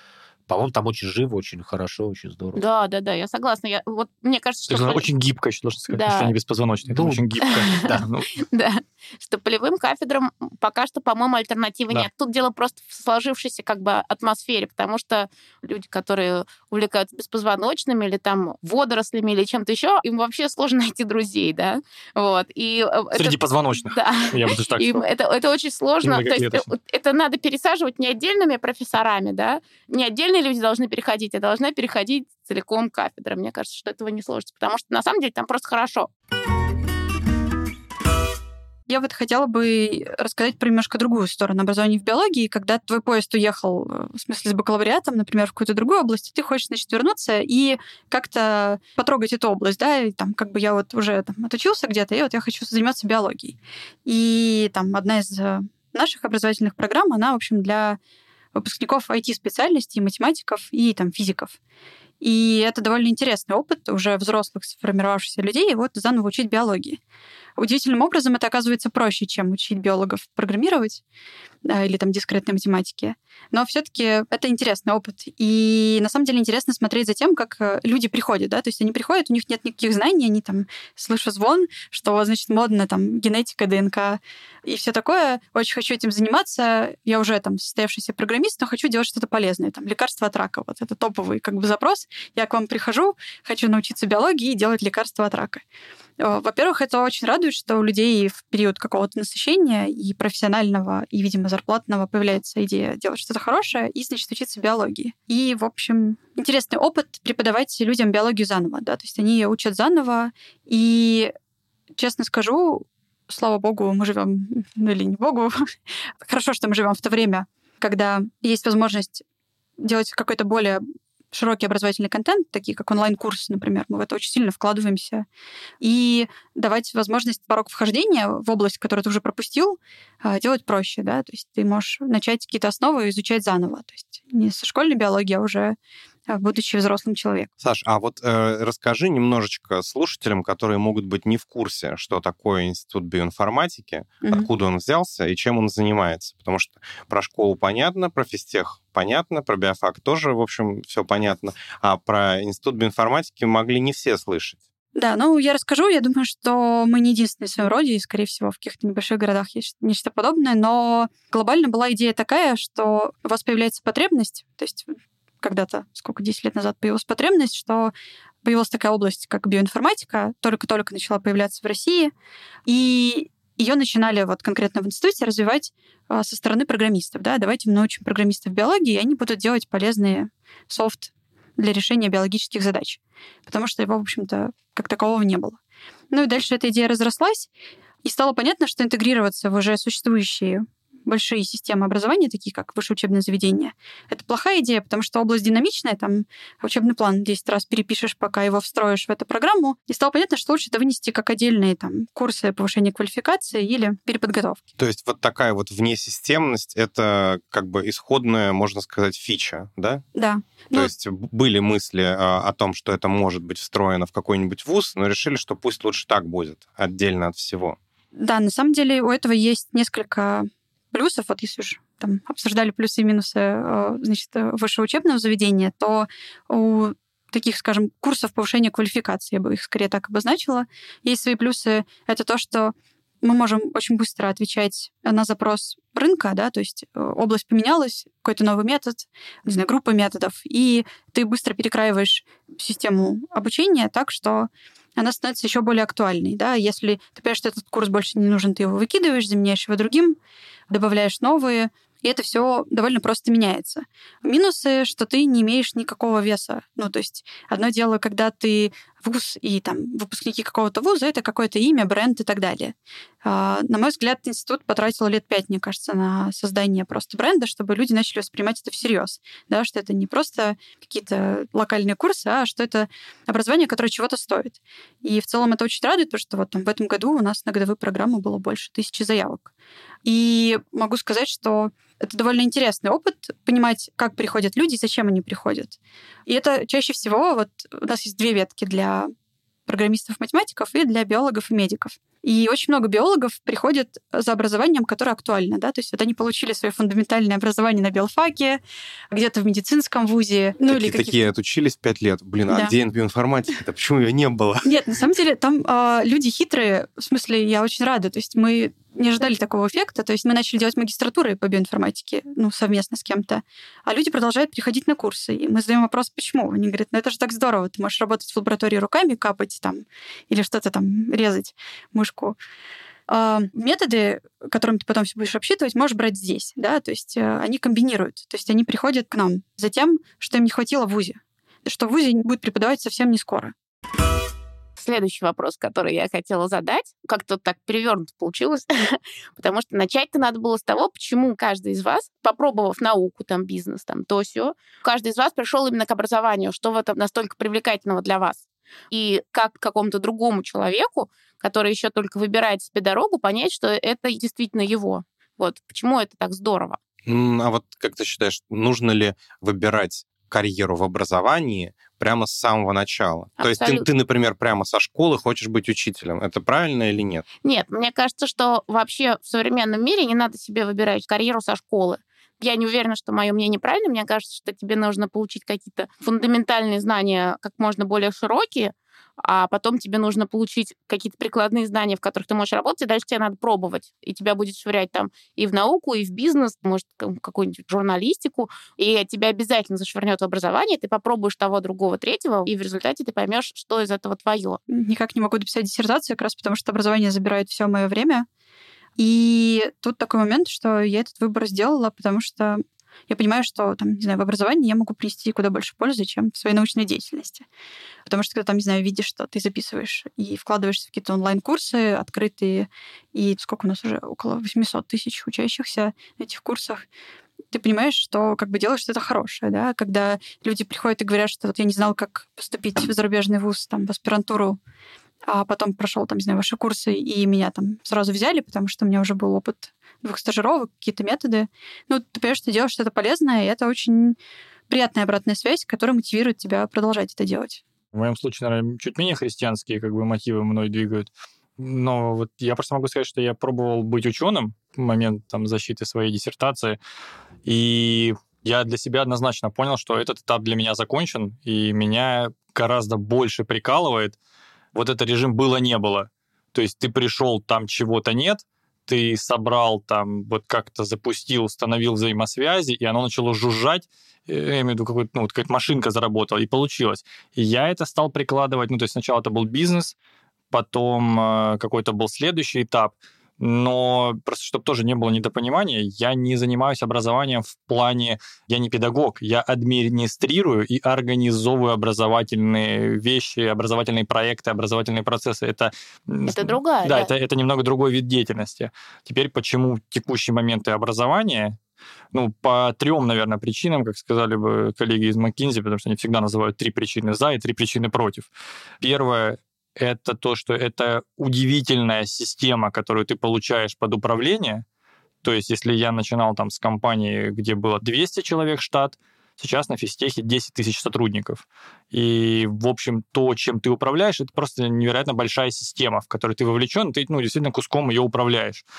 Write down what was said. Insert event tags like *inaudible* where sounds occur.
По-моему, там очень живо, очень хорошо, очень здорово. Да, да, да, я согласна. Я, вот мне кажется, что... Это поли- очень гибко, еще должен сказать, Да. что они беспозвоночные. Это Ну, очень гибко. *laughs* да. Ну, Да, что полевым кафедрам пока что, по-моему, альтернативы Да. нет. Тут дело просто в сложившейся как бы атмосфере, потому что люди, которые увлекаются беспозвоночными или там водорослями или чем-то еще, им вообще сложно найти друзей, да, вот. И э, это- Среди позвоночных. Да. Я бы даже так Им это, это очень сложно. То есть э, это надо пересаживать не отдельными профессорами, да, не отдельные люди должны переходить, а должна переходить целиком кафедра. Мне кажется, что этого не сложится, потому что на самом деле там просто хорошо. Я вот хотела бы рассказать про немножко другую сторону образования в биологии. Когда твой поезд уехал, э, в смысле, с бакалавриатом, например, в какую-то другую область, ты хочешь, значит, вернуться и как-то потрогать эту область, да, и там как бы я вот уже там отучился где-то, и вот я хочу заниматься биологией. И там одна из э, наших образовательных программ, она, в общем, для выпускников IT-специальностей, математиков и там физиков. И это довольно интересный опыт уже взрослых сформировавшихся людей, вот заново учить биологии. Удивительным образом это оказывается проще, чем учить биологов программировать или там дискретной математики. Но все-таки это интересный опыт. И на самом деле интересно смотреть за тем, как э, люди приходят, да, то есть они приходят, у них нет никаких знаний, они там слышат звон, что, значит, модно там генетика, ДНК и все такое. Очень хочу этим заниматься. Я уже там состоявшийся программист, но хочу делать что-то полезное. Там лекарства от рака. Вот это топовый как бы запрос. Я к вам прихожу, хочу научиться биологии и делать лекарства от рака. Э, во-первых, это очень радует, что у людей в период какого-то насыщения и профессионального, и, видимо, зарплатного появляется идея делать что-то хорошее и, значит, учиться биологии. И, в общем, интересный опыт преподавать людям биологию заново, да, то есть они учат заново, и, честно скажу, слава богу, мы живем, ну или не богу, *laughs* хорошо, что мы живем в то время, когда есть возможность делать какой-то более широкий образовательный контент, такие как онлайн-курсы, например, мы в это очень сильно вкладываемся, и давать возможность порог вхождения в область, которую ты уже пропустил, а, делать проще, да, то есть ты можешь начать какие-то основы изучать заново, то есть не со школьной биологии, а уже будучи взрослым человеком. Саш, а вот э, расскажи немножечко слушателям, которые могут быть не в курсе, что такое Институт биоинформатики, mm-hmm. откуда он взялся и чем он занимается. Потому что про школу понятно, про физтех понятно, про биофак тоже, в общем, все понятно. А про Институт биоинформатики могли не все слышать. Да, ну я расскажу. Я думаю, что мы не единственные в своем роде, и, скорее всего, в каких-то небольших городах есть нечто подобное. Но глобально была идея такая, что у вас появляется потребность, то есть когда-то, сколько, 10 лет назад появилась потребность, что появилась такая область, как биоинформатика, только-только начала появляться в России, и ее начинали вот конкретно в институте развивать а, со стороны программистов. Да? Давайте мы научим программистов биологии, и они будут делать полезные софт для решения биологических задач. Потому что его, в общем-то, как такового не было. Ну и дальше эта идея разрослась, и стало понятно, что интегрироваться в уже существующие большие системы образования, такие как высшее учебное заведение, это плохая идея, потому что область динамичная, там учебный план 10 раз перепишешь, пока его встроишь в эту программу, и стало понятно, что лучше это вынести как отдельные там курсы повышения квалификации или переподготовки. То есть вот такая вот внесистемность — это как бы исходная, можно сказать, фича, да? Да. То ну... есть были мысли а, о том, что это может быть встроено в какой-нибудь вуз, но решили, что пусть лучше так будет, отдельно от всего. Да, на самом деле у этого есть несколько плюсов, вот если уж там обсуждали плюсы и минусы э, значит, э, высшего учебного заведения, то у таких, скажем, курсов повышения квалификации, я бы их скорее так обозначила, есть свои плюсы. Это то, что мы можем очень быстро отвечать на запрос рынка, да, то есть э, область поменялась, какой-то новый метод, не знаю, группа методов, и ты быстро перекраиваешь систему обучения так, что она становится еще более актуальной. Да? Если ты понимаешь, что этот курс больше не нужен, ты его выкидываешь, заменяешь его другим, добавляешь новые, и это все довольно просто меняется. Минусы, что ты не имеешь никакого веса. Ну, то есть одно дело, когда ты вуз и там выпускники какого-то вуза, это какое-то имя, бренд и так далее. А, на мой взгляд, институт потратил лет пять, мне кажется, на создание просто бренда, чтобы люди начали воспринимать это всерьез. Да, что это не просто какие-то локальные курсы, а что это образование, которое чего-то стоит. И в целом это очень радует, потому что вот там в этом году у нас на годовую программу было больше тысячи заявок. И могу сказать, что это довольно интересный опыт, понимать, как приходят люди, зачем они приходят. И это чаще всего, вот у нас есть две ветки для программистов-математиков и для биологов и медиков. И очень много биологов приходят за образованием, которое актуально, да, то есть вот они получили свое фундаментальное образование на биологии, где-то в медицинском вузе, ну такие, или такие отучились пять лет. Блин, а да. а где биоинформатика-то? Почему ее не было? Нет, на самом деле там э, люди хитрые, в смысле, я очень рада, то есть мы не ожидали такого эффекта. То есть мы начали делать магистратуры по биоинформатике, ну, совместно с кем-то. А люди продолжают приходить на курсы. И мы задаем вопрос, почему? Они говорят, ну это же так здорово, ты можешь работать в лаборатории руками, капать там, или что-то там резать мышку. А методы, которым ты потом все будешь обсчитывать, можешь брать здесь, да, то есть э, они комбинируют, то есть они приходят к нам за тем, что им не хватило в ВУЗе, что в ВУЗе будет преподавать совсем не скоро следующий вопрос, который я хотела задать. Как-то так перевернуто получилось, *laughs* потому что начать-то надо было с того, почему каждый из вас, попробовав науку, там, бизнес, там, то все, каждый из вас пришел именно к образованию, что в этом настолько привлекательного для вас. И как какому-то другому человеку, который еще только выбирает себе дорогу, понять, что это действительно его. Вот почему это так здорово. А вот как ты считаешь, нужно ли выбирать карьеру в образовании прямо с самого начала. Абсолютно. То есть ты, ты, например, прямо со школы хочешь быть учителем. Это правильно или нет? Нет, мне кажется, что вообще в современном мире не надо себе выбирать карьеру со школы. Я не уверена, что мое мнение правильно. Мне кажется, что тебе нужно получить какие-то фундаментальные знания как можно более широкие, а потом тебе нужно получить какие-то прикладные знания, в которых ты можешь работать, и дальше тебе надо пробовать. И тебя будет швырять там и в науку, и в бизнес, может, какую-нибудь журналистику, и тебя обязательно зашвырнет в образование, ты попробуешь того, другого, третьего, и в результате ты поймешь, что из этого твое. Никак не могу дописать диссертацию, как раз потому что образование забирает все мое время. И тут такой момент, что я этот выбор сделала, потому что я понимаю, что там, не знаю, в образовании я могу принести куда больше пользы, чем в своей научной деятельности. Потому что когда там, не знаю, видишь, что ты записываешь и вкладываешься в какие-то онлайн-курсы открытые, и сколько у нас уже? Около 800 тысяч учащихся на этих курсах, ты понимаешь, что как бы делаешь что-то хорошее, да, когда люди приходят и говорят, что вот я не знал, как поступить в зарубежный вуз, там, в аспирантуру, а потом прошел, там, не знаю, ваши курсы, и меня там сразу взяли, потому что у меня уже был опыт двух стажировок, какие-то методы. Ну, ты понимаешь, ты делаешь что-то полезное, и это очень приятная обратная связь, которая мотивирует тебя продолжать это делать. В моем случае, наверное, чуть менее христианские как бы мотивы мной двигают. Но вот я просто могу сказать, что я пробовал быть ученым в момент там, защиты своей диссертации, и я для себя однозначно понял, что этот этап для меня закончен, и меня гораздо больше прикалывает вот этот режим было-не было. То есть ты пришел, там чего-то нет, ты собрал там, вот как-то запустил, установил взаимосвязи, и оно начало жужжать, э, я имею в виду, какой ну, какая-то машинка заработала, и получилось. И я это стал прикладывать, ну, то есть сначала это был бизнес, потом э, какой-то был следующий этап — но просто чтобы тоже не было недопонимания, я не занимаюсь образованием в плане, я не педагог, я администрирую и организовываю образовательные вещи, образовательные проекты, образовательные процессы. Это, это другая. Да, да. Это, это немного другой вид деятельности. Теперь почему текущие моменты образования ну, по трем, наверное, причинам, как сказали бы коллеги из McKinsey, потому что они всегда называют три причины за и три причины против. Первое это то, что это удивительная система, которую ты получаешь под управление. То есть, если я начинал там с компании, где было 200 человек штат, Сейчас на физтехе 10 тысяч сотрудников. И, в общем, то, чем ты управляешь, это просто невероятно большая система, в которой ты вовлечен, ты ну, действительно куском ее управляешь.